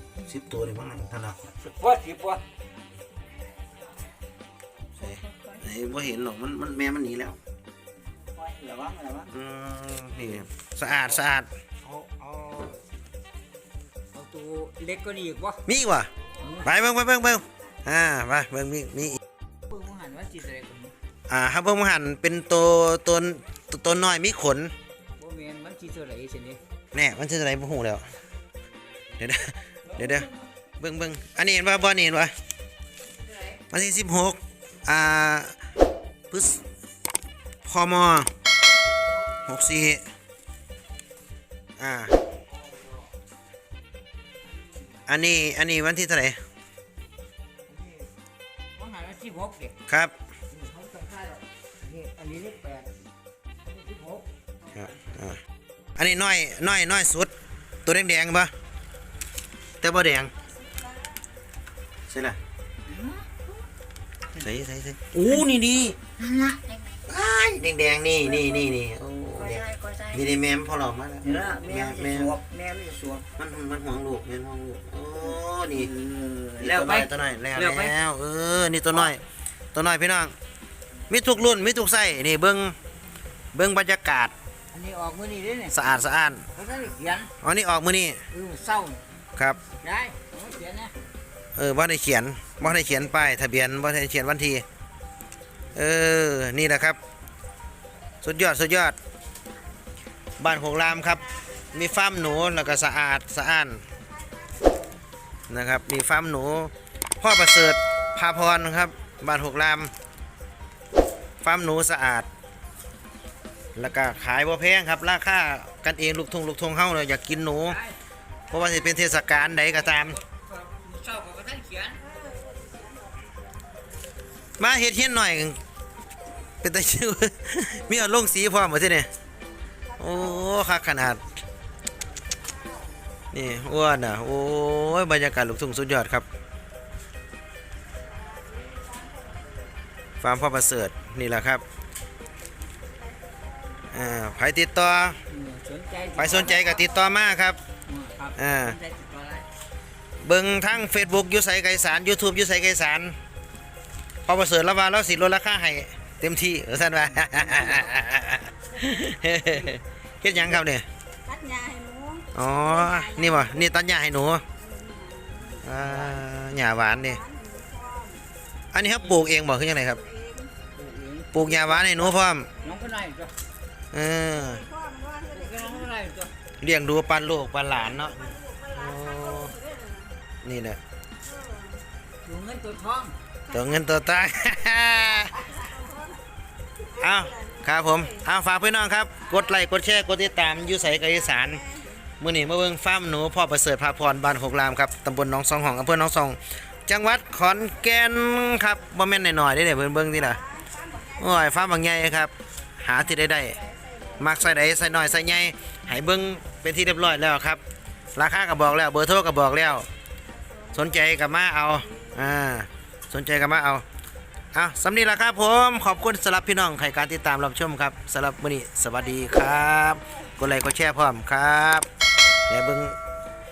สิบตัวนี่บ้างท่านนะสิบวะสิบวะใช่ไอ้บ่เห็นหรอกมันมันแม่มันหนีแล้วระวังระวังอืมนี่สะอาดสะอาดเอาเอาเอาตัวเล็กก็นี่อีกวะมีอีกว่ะไปเบิ่งไปเบิ่งเบิ่งอ่าไปเบิ่งมีมีอีกเพิ่งมาหันว่าจีเล็กกว่านี้อ่าครับเบิ่งมาหันเป็นตัวตัวตัวตัวน้อยมีขนบ่แม่นมันจีเท่าไหร่สินี่แน่มันจะอะไรบ่ฮู้แล้วเดี๋ยวนะ เดี๋ยวเดี๋ยวเบิ่งเบิ่งอันนี้เห็นป่ะบ่นี่เห็นป่ะวันที่สิบหกอ่าพฤษพมหกสี่อ่า อันนี้ อันนี้วันที่เท่าไหร่มาหันว่าสิบหกเด็กครับเขาจำได้หรอกนี่อันนี้เลขแปดอันนี้สิบหกอ่าอ่าอันนี้น้อย น้อย น้อยสุด ตัวแดงๆป่ะ แต่บ่แดงใช่ละใส่ใส่ใส่โอ้นี่ดีนั่นละอ้ายแดงๆนี่นี่นี่นี่โอ้ก็แดงได้ก็ได้นี่ได้แม่มพอหลอกมาแล้วเห็นละแม่แม่มันแม่จะสวบแม่มันจะสวบมันมันห่วงลูกแม่นห่วงลูกโอ้นี่นี่แล้วไปตัวน้อยตัวน้อยแล้วแล้วไปแล้วเออนี่ตัวน้อย ตัวน้อยพี่น้องมีทุกรุ่นมีทุกไส้นี่เบิ้งเบิ้งบรรยากาศอันนี้ออกมือนี่เด้เนี่ยสะอาดสะอาดเขาจะเขียนอันนี้ออกมือนี่เออเศร้า ครับ ได้เขาเขียนนะเออบ่ได้เขียนบ่ได้เขียนป้ายทะเบียนบ่ได้เขียนวันที่เออนี่แหละครับ สุดยอดสุดยอด บ้านหกรามครับ มีฟาร์มหนูแล้วก็สะอาดสะอ้านนะครับ มีฟาร์มหนู พ่อประเสริฐพาพรครับบ้านหกรามฟาร์มหนูสะอาด แล้วก็ขายบ่แพงครับ ราคากันเองลูกทุ่งลูกทุ่งเฮาเลยอยากกินหนูได้ เพราะว่าสิเป็นเทศกาลใดก็ตามเศร้าเขาก็ท่านเขียนมาเฮ็ดเฮียนหน่อย เป็นตาชื่อมีเอาลงสีพร้อมบ่ที่นี่โอ้คักขนาด นี่อ้วนอะ โอ้ยบรรยากาศลูกทุ่งสุดยอดครับฟาร์มพ่อประเสริฐนี่แหละครับอ่าใครติดต่อสนใจใครสนใจก็ติดต่อมาครับ ครับอ่าสนใจติดต่อได้เบิ่งทั้ง Facebook อยู่ไสไกรสาร YouTube อยู่ไสไกรสารพอประเสริฐแล้วว่าเราสิลดราคาให้เต็มที่เออท่านว่าเฮ็ดหยังครับเนี่ยตัดหญ้าให้หนูอ๋อ นี่บ่นี่ตัดหญ้าให้หนูอ่าหญ้าหวานนี่ร้านหนูพร้อมอันนี้ครับปลูกเองบ่คือยังไงครับเองปลูกยาหวานให้หนูพร้อมน้องก็ได้จ้ะเออพ่อมันว่าเฮ็ดก็ให้น้องก็ได้จ้ะ เลี้ยงดูปันลูกปันหลานเนาะมันลูกมันหลานเขาเด้อนี่แหละอยู่เงินตัวทองตัวเงินตัวตาย เอาครับผม เอาฝากพี่น้องครับ กดไลค์กดแชร์กดติดตามอยู่ใสกับอีสานมื้อนี้มาเบิ่งฟาร์มหนูพ่อประเสริฐพาพรบ้านหกลามครับตำบลหนองสองห้องอำเภอหนองสอง จังหวัดขอนแก่นครับบ่แม่นน้อยๆเด้เด้เบิ่งเบิ่งที่ล่ะโอ้ยฟาร์มบางใหญ่ครับ หาที่ได้ได้มักใส่ใดใส่น้อยใส่ใหญ่ให้เบิ่ง เป็นที่เรียบร้อยแล้วครับ ราคาก็บอกแล้วเบอร์โทรก็บอกแล้ว สนใจก็มาเอาอ่าสนใจก็มาเอาเอาสำนีละครับผมขอบคุณสำหรับพี่น้องใครการติดตามรับชมครับสำหรับมื้อนี้สวัสดีครับกดไลค์กดแชร์พร้อมครับเดี๋ยวเบิ่ง